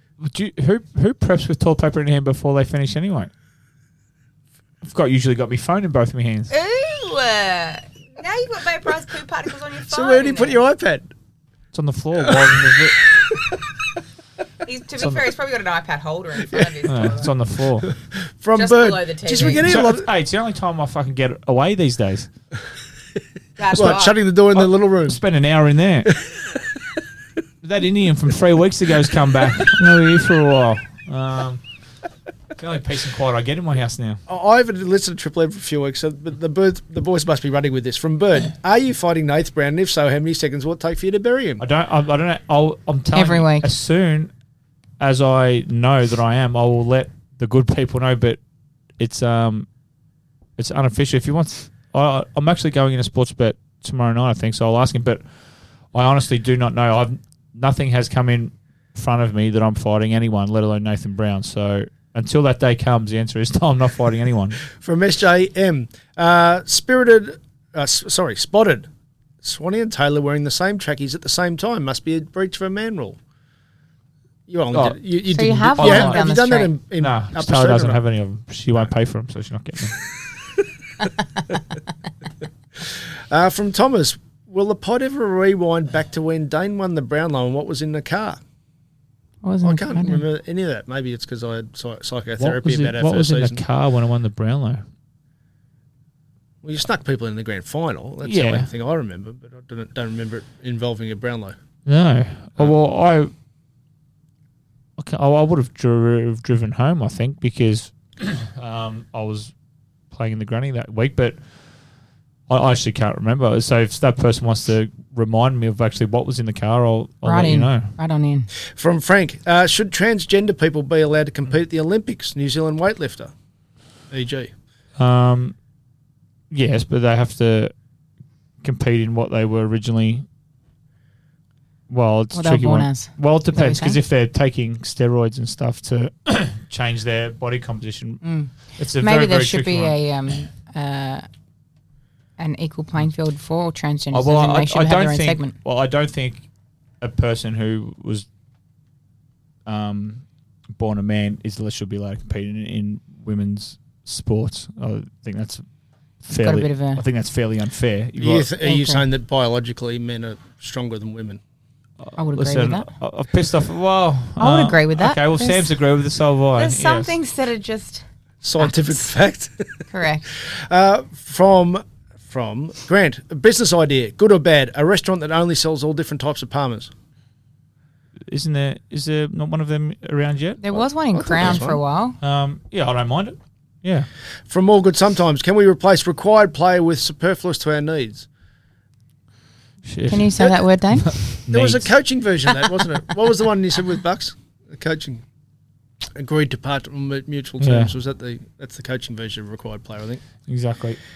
do you, who who preps with toilet paper in hand before they finish anyway? I've got usually got my phone in both my hands. Ooh. Uh, now you've got vaporized poo particles on your phone. So where do you put your iPad? It's on the floor. While the, He's, to be fair, he's probably got an iPad holder in front of his no, it's on the floor. From Just Bird. below the Jeez, we're TV. getting a So, lot. hey, it's the only time I fucking get away these days. That's Like shutting the door in the little room. Spend an hour in there. that Indian from three weeks ago's come back. No, here for a while. Um, the only peace and quiet I get in my house now. I haven't listened to Triple M for a few weeks, so but the bird, the boys must be running with this. From Bird, are you fighting Nath Brown? And if so, how many seconds will it take for you to bury him? I don't. I, I don't know. I'll, I'm telling Every you, week. As soon as I know that I am, I will let the good people know. But it's um, it's unofficial. If you want, I, I'm actually going in a sports bet tomorrow night. I think so. I'll ask him. But I honestly do not know. I've nothing has come in front of me that I'm fighting anyone, let alone Nathan Brown. So until that day comes, the answer is no. I'm not fighting anyone. From SJM, uh, spirited, uh, s- sorry, spotted. Swanee and Taylor wearing the same trackies at the same time must be a breach of a man rule. You only Oh. did, you, you So didn't you do- have one have down you the done that in, street. in no, up the Stella street or doesn't not? have any of them. She won't pay for them, so she's not getting them. Uh, from Thomas, will the pod ever rewind back to when Dane won the Brownlow and what was in the car? I Mm, can't remember any of that. Maybe it's because I had psy- what psychotherapy was, about it- our what first was in season. the car when I won the Brownlow? Well, you snuck people in the grand final. That's Yeah. the only thing I remember, but I don't, don't remember it involving a Brownlow. No. Oh, well, I. Okay, oh, I would have dri- driven home, I think, because um, I was playing in the granny that week, but I, I actually can't remember. So if that person wants to remind me of actually what was in the car, I'll, I'll right let in. you know. Right on in. From Frank, uh, should transgender people be allowed to compete at the Olympics? New Zealand weightlifter, E e.g. Um, yes, but they have to compete in what they were originally. Well, it's What they a were tricky born one. as. Well, it Is that what depends you're because saying? if they're taking steroids and stuff to change their body composition, it's a Mm. Maybe very, there very should tricky be one. a um, uh, an equal playing field for transgenders. Oh, well, and I, they should I have their don't own think. segment. Well, I don't think a person who was um, born a man is should be allowed to compete in, in women's sports. I think that's got a fairly. bit of a- I think that's fairly unfair. Are You've you, got- th- are you Okay. saying that biologically men are stronger than women? I would agree with Listen, that. I- I've pissed off. Well, uh, I would agree with that. Okay, well, There's- Sam's agree with the so have I. There's yes. some things that are just Scientific fact. Uh, correct. from from Grant, a business idea, good or bad, a restaurant that only sells all different types of parmas. Isn't there? Is there not one of them around yet? There was one in Crown for a while. Um, yeah, I don't mind it. Yeah, From all good sometimes, can we replace required player with superfluous to our needs? Shit. Can you say that word, Dane? There was a Needs. coaching version of that, wasn't it? What was the one you said with Bucks? The coaching agreed to part on mu- mutual Yeah. terms. Was that the that's the coaching version of required player? I think. exactly?